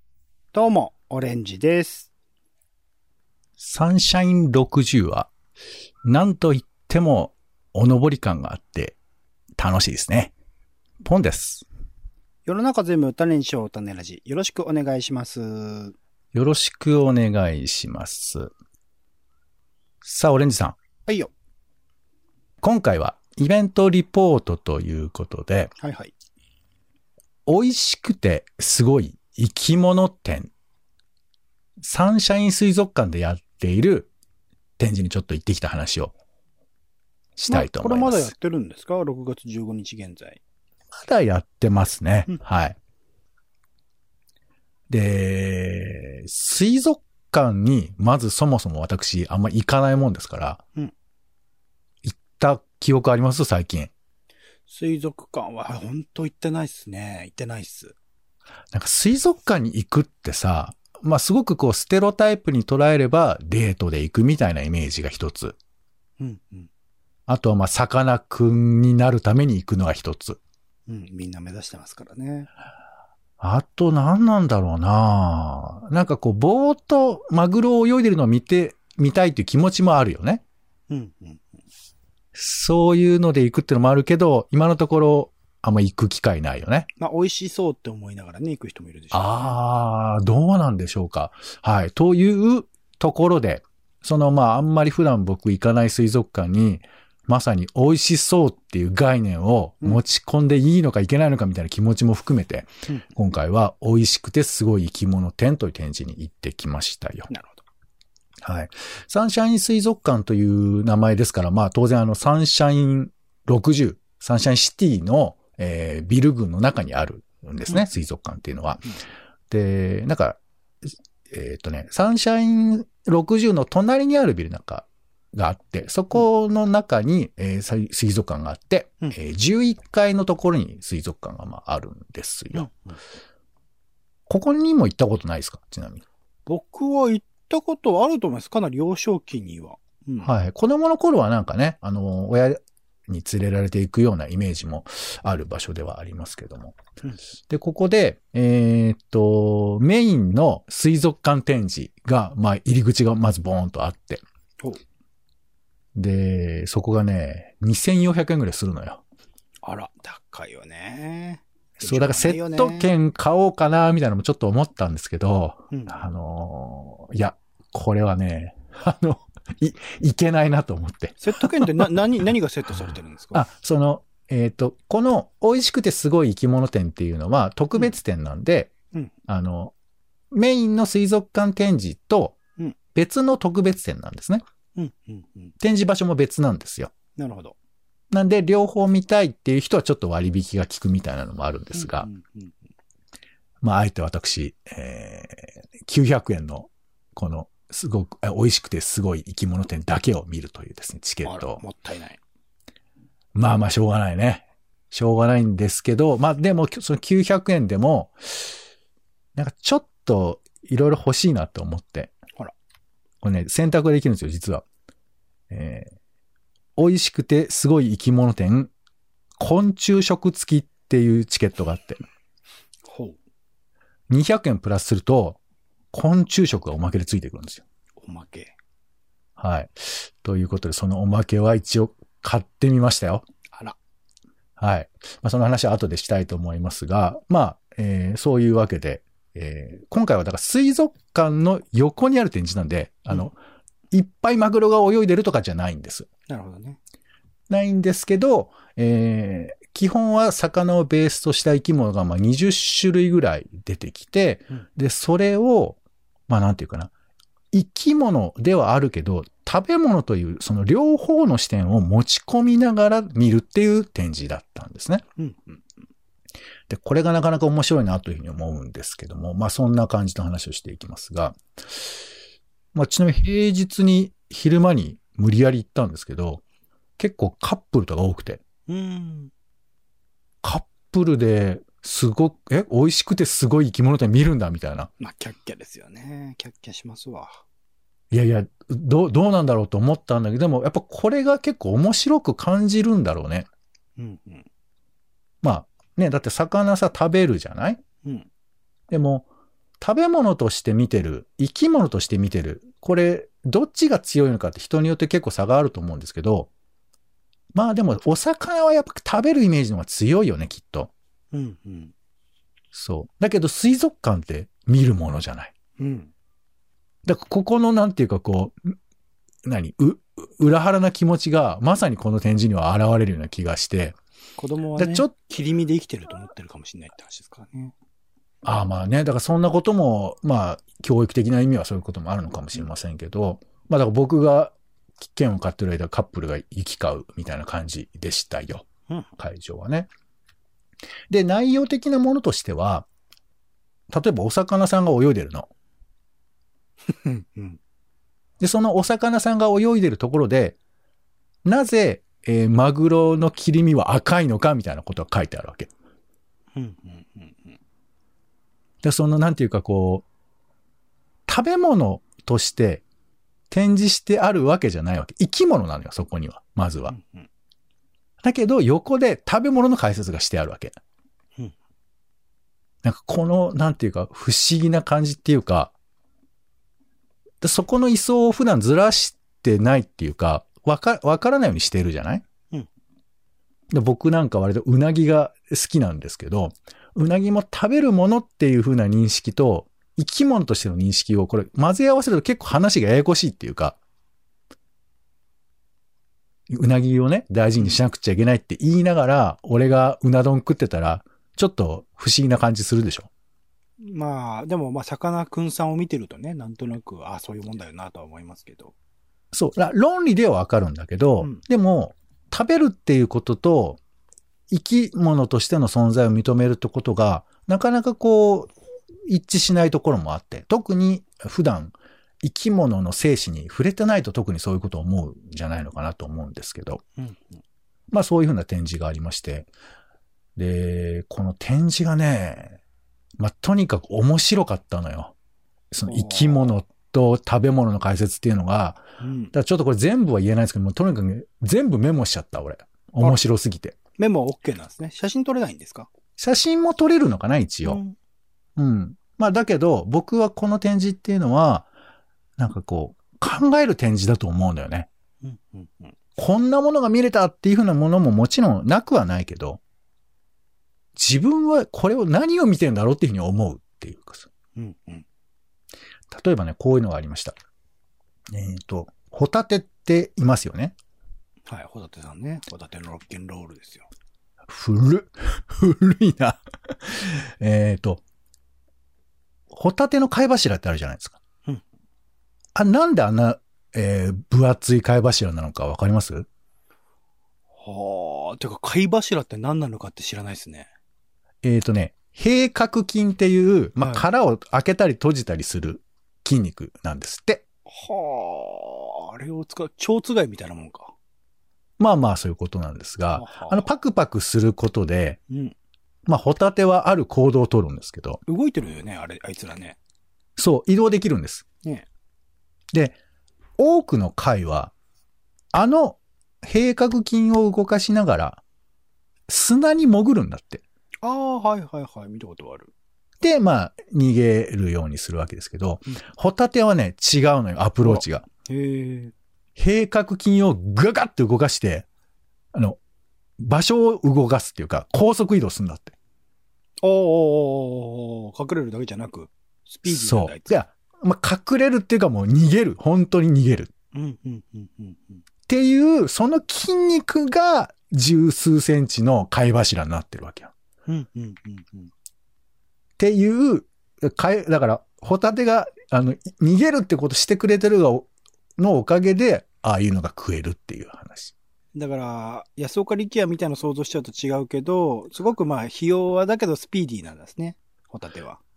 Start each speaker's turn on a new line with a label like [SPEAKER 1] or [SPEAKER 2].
[SPEAKER 1] どうも、オレンジです。
[SPEAKER 2] サンシャイン60は、なんといっても、お登り感があって、楽しいですね。ポンです。
[SPEAKER 1] 世の中全部種にしよう、種ラジ。よろしくお願いします。
[SPEAKER 2] よろしくお願いします。さあ、オレンジさん。
[SPEAKER 1] はいよ。
[SPEAKER 2] 今回は、イベントリポートということで、
[SPEAKER 1] はいはい。
[SPEAKER 2] 美味しくてすごい生き物展。サンシャイン水族館でやっている展示にちょっと行ってきた話をしたいと思います。
[SPEAKER 1] これまだやってるんですか ?6 月15日現在。
[SPEAKER 2] まだやってますね。
[SPEAKER 1] うん
[SPEAKER 2] はい。で、水族館にまずそもそも私あんま行かないもんですから、
[SPEAKER 1] うん
[SPEAKER 2] 行った記憶あります？最近。
[SPEAKER 1] 水族館は本当行ってないっすね。行ってないっす。
[SPEAKER 2] なんか水族館に行くってさ、まあすごくこうステロタイプに捉えればデートで行くみたいなイメージが一つ。
[SPEAKER 1] うんうん。
[SPEAKER 2] あとはまあさかなクンになるために行くのが一つ。
[SPEAKER 1] うん、みんな目指してますからね。
[SPEAKER 2] あと何なんだろうななんかこうぼーっとマグロを泳いでるのを見てみたいっていう気持ちもあるよね。
[SPEAKER 1] うんうん。
[SPEAKER 2] そういうので行くってのもあるけど、今のところあんま行く機会ないよね。
[SPEAKER 1] まあ、美味しそうって思いながらね、行く人もいるでしょう、ね。
[SPEAKER 2] ああ、どうなんでしょうか。はい。というところで、そのまああんまり普段僕行かない水族館に、まさに美味しそうっていう概念を持ち込んでいいのかいけないのかみたいな気持ちも含めて、
[SPEAKER 1] うん
[SPEAKER 2] 今回は美味しくてすごい生き物展という展示に行ってきましたよ。
[SPEAKER 1] なるほど。
[SPEAKER 2] はい。サンシャイン水族館という名前ですから、まあ当然あのサンシャイン60、サンシャインシティの、えービル群の中にあるんですね、
[SPEAKER 1] うん
[SPEAKER 2] 水族館っていうのは。
[SPEAKER 1] うん
[SPEAKER 2] で、なんか、えーっとね、サンシャイン60の隣にあるビルなんかがあって、そこの中に、えー水水族館があって、
[SPEAKER 1] うん
[SPEAKER 2] えー11階のところに水族館がまああるんですよ。ここにも行ったことないですか？ちなみに。
[SPEAKER 1] 僕は行ったことはあると思います。かなり幼少期には。うん、
[SPEAKER 2] はい。子供の頃はなんかね、あの、親に連れられていくようなイメージもある場所ではありますけども。
[SPEAKER 1] うん
[SPEAKER 2] で、ここで、えーっと、メインの水族館展示が、まあ、入り口がまずボーンとあって。で、そこがね、2400円ぐらいするのよ。
[SPEAKER 1] あら、高いよね。
[SPEAKER 2] そう、だからセット券買おうかな、みたいなのもちょっと思ったんですけど、
[SPEAKER 1] うん
[SPEAKER 2] あのーいや、これはね、あの、い、いけないなと思って。
[SPEAKER 1] セット券ってな、何、何がセットされてるんですか？
[SPEAKER 2] あ、その、えっ、と、この美味しくてすごい生き物展っていうのは特別展なんで、
[SPEAKER 1] うんうん
[SPEAKER 2] あの、メインの水族館展示と
[SPEAKER 1] うん
[SPEAKER 2] 別の特別展なんですね。
[SPEAKER 1] うん、うん、うん。
[SPEAKER 2] 展示場所も別なんですよ。
[SPEAKER 1] なるほど。
[SPEAKER 2] なんで、両方見たいっていう人はちょっと割引が効くみたいなのもあるんですが、まあ、あえて私、えー900円の、この、すごく、あ美味しくてすごい生き物展だけを見るというですね、チケットを
[SPEAKER 1] もったいない。
[SPEAKER 2] まあまあ、しょうがないね。しょうがないんですけど、まあでも、その900円でも、なんかちょっといろいろ欲しいなと思って。
[SPEAKER 1] あら。
[SPEAKER 2] これね、選択ができるんですよ、実は。えー美味しくてすごい生き物展、昆虫食付きっていうチケットがあって、
[SPEAKER 1] ほう。
[SPEAKER 2] 200円プラスすると、昆虫食がおまけでついてくるんですよ。
[SPEAKER 1] おまけ。
[SPEAKER 2] はい。ということで、そのおまけは一応買ってみましたよ。
[SPEAKER 1] あら。
[SPEAKER 2] はい。まあ、その話は後でしたいと思いますが、まあ、えーそういうわけで、えー今回はだから水族館の横にある展示なんで、あの、いっぱいマグロが泳いでるとかじゃないんです。
[SPEAKER 1] なるほどね。
[SPEAKER 2] ないんですけど、えー基本は魚をベースとした生き物がまあ20種類ぐらい出てきて、
[SPEAKER 1] うん
[SPEAKER 2] で、それを、まあなんていうかな、生き物ではあるけど、食べ物というその両方の視点を持ち込みながら見るっていう展示だったんですね。
[SPEAKER 1] うん、うん。
[SPEAKER 2] で、これがなかなか面白いなというふうに思うんですけども、まあそんな感じの話をしていきますが、まあちなみに平日に昼間に無理やり行ったんですけど、結構カップルとか多くて、
[SPEAKER 1] うん。
[SPEAKER 2] カップルですごく、え、美味しくてすごい生き物って見るんだみたいな。
[SPEAKER 1] まあ、キャッキャですよね。キャッキャしますわ。
[SPEAKER 2] いやいや、どう、どうなんだろうと思ったんだけど、でもやっぱこれが結構面白く感じるんだろうね。
[SPEAKER 1] うん、うん。
[SPEAKER 2] まあね、だって魚さ食べるじゃない？
[SPEAKER 1] うん。
[SPEAKER 2] でも、食べ物として見てる、生き物として見てる、これ、どっちが強いのかって人によって結構差があると思うんですけど、まあでも、お魚はやっぱ食べるイメージの方が強いよね、きっと。
[SPEAKER 1] うんうん。
[SPEAKER 2] そう。だけど、水族館って見るものじゃない。
[SPEAKER 1] うん。
[SPEAKER 2] だから、ここのなんていうかこう、ん何う、う裏腹な気持ちが、まさにこの展示には現れるような気がして、
[SPEAKER 1] 子供はね、
[SPEAKER 2] でちょっ
[SPEAKER 1] 切り身で生きてると思ってるかもしれないって話ですからね。
[SPEAKER 2] ああまあね、だからそんなことも、まあ、教育的な意味はそういうこともあるのかもしれませんけど、まあだから僕が券を買ってる間カップルが行き交うみたいな感じでしたよ。
[SPEAKER 1] うん
[SPEAKER 2] 会場はね。で、内容的なものとしては、例えばお魚さんが泳いでるの。で、そのお魚さんが泳いでるところで、なぜ、えーマグロの切り身は赤いのかみたいなことが書いてあるわけ。
[SPEAKER 1] うんうんうんうん。
[SPEAKER 2] で、その、なんていうかこう、食べ物として展示してあるわけじゃないわけ。生き物なのよ、そこには。まずは。
[SPEAKER 1] うんうん
[SPEAKER 2] だけど、横で食べ物の解説がしてあるわけ。
[SPEAKER 1] うん
[SPEAKER 2] なんか、この、なんていうか、不思議な感じっていうか、でそこの位相を普段ずらしてないっていうか、わか、わからないようにしてるじゃない？
[SPEAKER 1] うん
[SPEAKER 2] で僕なんか割とうなぎが好きなんですけど、うなぎも食べるものっていう風な認識と、生き物としての認識をこれ混ぜ合わせると結構話がややこしいっていうか、うなぎをね、大事にしなくちゃいけないって言いながら、俺がうな丼食ってたら、ちょっと不思議な感じするでしょ？
[SPEAKER 1] まあ、でも、まあ、さかなクンさんを見てるとね、なんとなく、ああ、そういうもんだよなとは思いますけど。
[SPEAKER 2] そう。ら論理ではわかるんだけど、
[SPEAKER 1] うん
[SPEAKER 2] でも、食べるっていうことと、生き物としての存在を認めるってことが、なかなかこう、一致しないところもあって、特に普段、生き物の生死に触れてないと特にそういうことを思うんじゃないのかなと思うんですけど、
[SPEAKER 1] うんうん。
[SPEAKER 2] まあそういうふうな展示がありまして、で、この展示がね、まあとにかく面白かったのよ。その生き物と食べ物の解説っていうのが、
[SPEAKER 1] うん
[SPEAKER 2] だ。からちょっとこれ全部は言えないですけども、とにかくね全部メモしちゃった、俺。面白すぎて。
[SPEAKER 1] メモは OK なんですね。写真撮れないんですか？
[SPEAKER 2] 写真も撮れるのかな、一応。
[SPEAKER 1] うん
[SPEAKER 2] うん。まあだけど、僕はこの展示っていうのは、なんかこう、考える展示だと思うんだよね。
[SPEAKER 1] うんうんうん。
[SPEAKER 2] こんなものが見れたっていうふうなものももちろんなくはないけど、自分はこれを何を見てるんだろうっていうふうに思うっていうかさ。
[SPEAKER 1] うんうん。
[SPEAKER 2] 例えばね、こういうのがありました。えっ、と、ホタテっていますよね。
[SPEAKER 1] はい、ホタテさんね。ホタテのロッケンロールですよ。
[SPEAKER 2] 古っ。古いな。えっと、ホタテの貝柱ってあるじゃないですか。
[SPEAKER 1] うん
[SPEAKER 2] あ、なんであんな、えー分厚い貝柱なのかわかります？
[SPEAKER 1] はあ、てか貝柱って何なのかって知らないですね。
[SPEAKER 2] えっ、とね、閉角筋っていう、まあ、
[SPEAKER 1] はい
[SPEAKER 2] 殻を開けたり閉じたりする筋肉なんですって。
[SPEAKER 1] はあ、あれを使う、蝶つがいみたいなもんか。
[SPEAKER 2] まあまあそういうことなんですが、あの、パクパクすることで、
[SPEAKER 1] うん。
[SPEAKER 2] まあ、ホタテはある行動を取るんですけど、
[SPEAKER 1] 動いてるよね、あれ、あいつらね。
[SPEAKER 2] そう、移動できるんです。
[SPEAKER 1] ね
[SPEAKER 2] で、多くの貝は、あの閉角筋を動かしながら、砂に潜るんだって。
[SPEAKER 1] ああ、はいはいはい、見たことある。
[SPEAKER 2] で、まあ、逃げるようにするわけですけど、
[SPEAKER 1] うん
[SPEAKER 2] ホタテはね、違うのよ、アプローチが。
[SPEAKER 1] へえ。
[SPEAKER 2] 閉角筋をガガッと動かして、あの、場所を動かすっていうか、高速移動するんだって。
[SPEAKER 1] おーおーおー隠れるだけじゃなく、スピーディー
[SPEAKER 2] そう
[SPEAKER 1] だあい。つ
[SPEAKER 2] いや、まあ、隠れるっていうかもう逃げる。本当に逃げる。っ
[SPEAKER 1] うんうんうんうんうん。
[SPEAKER 2] ていう、その筋肉が十数センチの貝柱になってるわけよ。
[SPEAKER 1] うんうんうんうん。
[SPEAKER 2] っていう、貝だから、ホタテが、あの、い逃げるってことしてくれてるののおかげで、ああいうのが食えるっていう話。
[SPEAKER 1] だから、安岡力也みたいなの想像しちゃうと違うけど、すごくまあ、費用はだけどスピーディーなんですね。ホタテは。